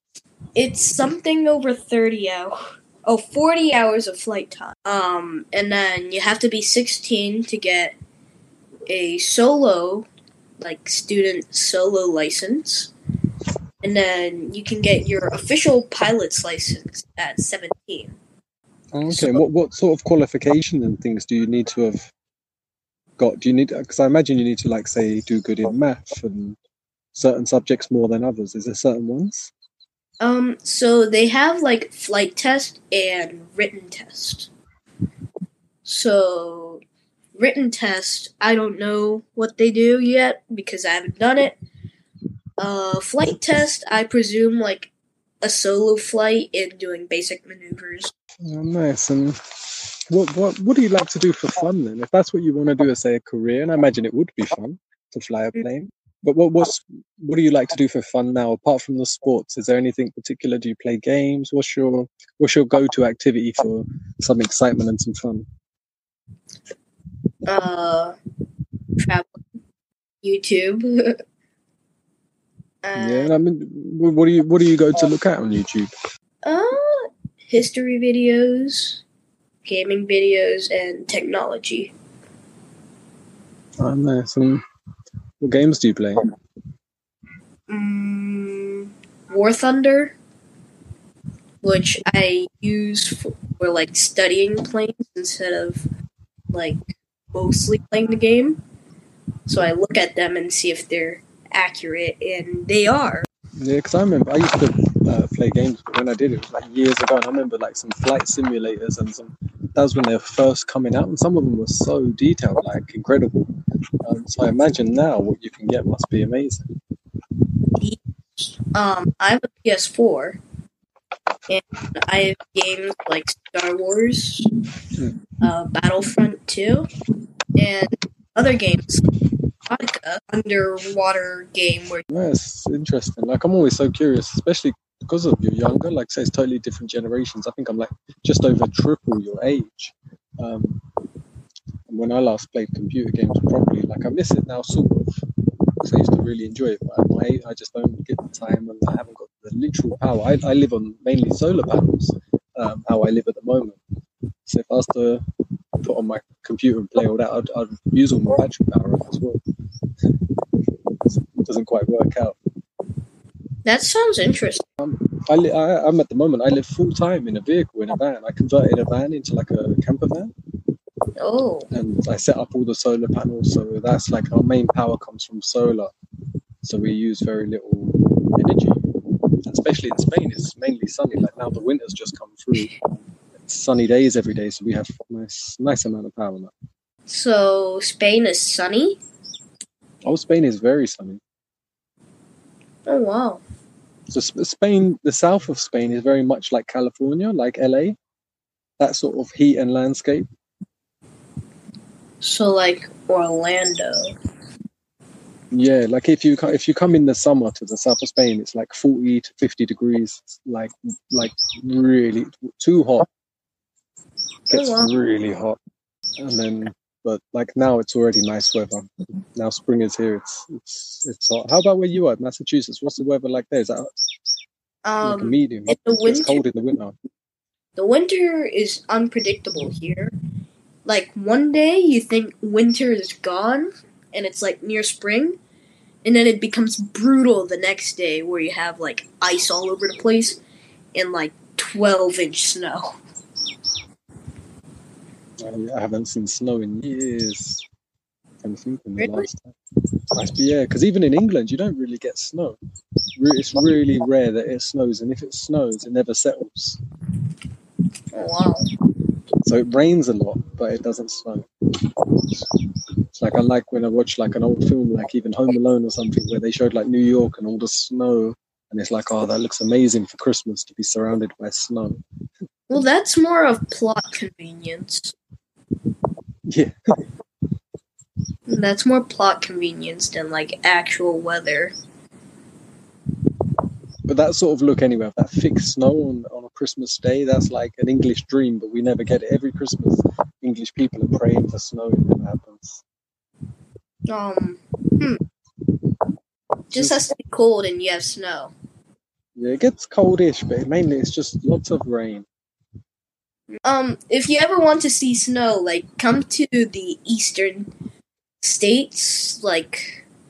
It's something over 30 hours. Oh, 40 hours of flight time. Um, and then you have to be 16 to get a solo, like student solo license. And then you can get your official pilot's license at 17. Oh, okay. And what what sort of qualification and things do you need to have got? Do you need? Because I imagine you need to like say do good in math and certain subjects more than others. Is there certain ones? Um, so they have like flight test and written test. So written test, I don't know what they do yet because I haven't done it. Uh, flight test, I presume like a solo flight and doing basic maneuvers. Oh, nice. And what what what do you like to do for fun then? If that's what you want to do as say a career, and I imagine it would be fun to fly a plane. But what what's what do you like to do for fun now apart from the sports? Is there anything particular? Do you play games? What's your what's your go to activity for some excitement and some fun? Uh, travel, YouTube. uh, Yeah, I mean, what do you what do you go to look at on YouTube? Uh, history videos, gaming videos, and technology. Oh, nice. And what games do you play? Mm, War Thunder, which I use for, for like studying planes instead of like mostly playing the game. So I look at them and see if they're accurate, and they are. Yeah, because I remember I used to uh, play games, but when I did it was like years ago, and I remember like some flight simulators and some. That was when they were first coming out, and some of them were so detailed, like incredible. Um, so I imagine now what you can get must be amazing. Um, I have a PS4, and I have games like Star Wars, Hmm. uh, Battlefront 2, and other games. Nautica, underwater game where yes interesting. Like I'm always so curious, especially because of you're younger. Like say it's totally different generations. I think I'm like just over triple your age. Um, when I last played computer games properly, like I miss it now, sort of. Because I used to really enjoy it, but age, I just don't get the time, and I haven't got the literal power. I, I live on mainly solar panels. Um, how I live at the moment. So if I was to put on my computer and play all that, I'd, I'd use all my battery power as well. Doesn't quite work out. that sounds interesting. Um, I, li- I I'm at the moment. I live full time in a vehicle in a van. I converted a van into like a camper van, Oh, and I set up all the solar panels. So that's like our main power comes from solar. So we use very little energy, especially in Spain. It's mainly sunny. Like now, the winter's just come through. It's sunny days every day, so we have nice nice amount of power now. so Spain is sunny. Oh, Spain is very sunny. Oh wow. So Spain, the south of Spain is very much like California, like LA. That sort of heat and landscape. So like Orlando. Yeah, like if you if you come in the summer to the south of Spain, it's like forty to fifty degrees. Like like really too hot. Oh, Gets Oh, wow. really hot, and then but like now it's already nice weather. Now spring is here. It's it's it's hot. How about where you are, Massachusetts? What's the weather like there? Is that like Um, medium? in the It's cold in the winter. the winter is unpredictable here. Like one day you think winter is gone and it's like near spring, and then it becomes brutal the next day where you have like ice all over the place and like twelve inch snow. I I haven't seen snow in years. I'm thinking the Really? last time. Be, yeah, because even in England, you don't really get snow. It's really rare that it snows, and if it snows, it never settles. Oh wow. So it rains a lot, but it doesn't snow. It's like I like when I watch like an old film, like even Home Alone or something, where they showed like New York and all the snow, and it's like, oh, that looks amazing for Christmas to be surrounded by snow. Well, that's more of plot convenience. Yeah, That's more plot convenience than like actual weather. but that sort of look anyway, of that thick snow on, on a Christmas day, that's like an English dream, but we never get it. Every Christmas, English people are praying for snow, it never happens. Um, hmm. Just has to be cold and you have snow. Yeah, it gets coldish, but mainly it's just lots of rain. Um, if you ever want to see snow, like come to the eastern states, like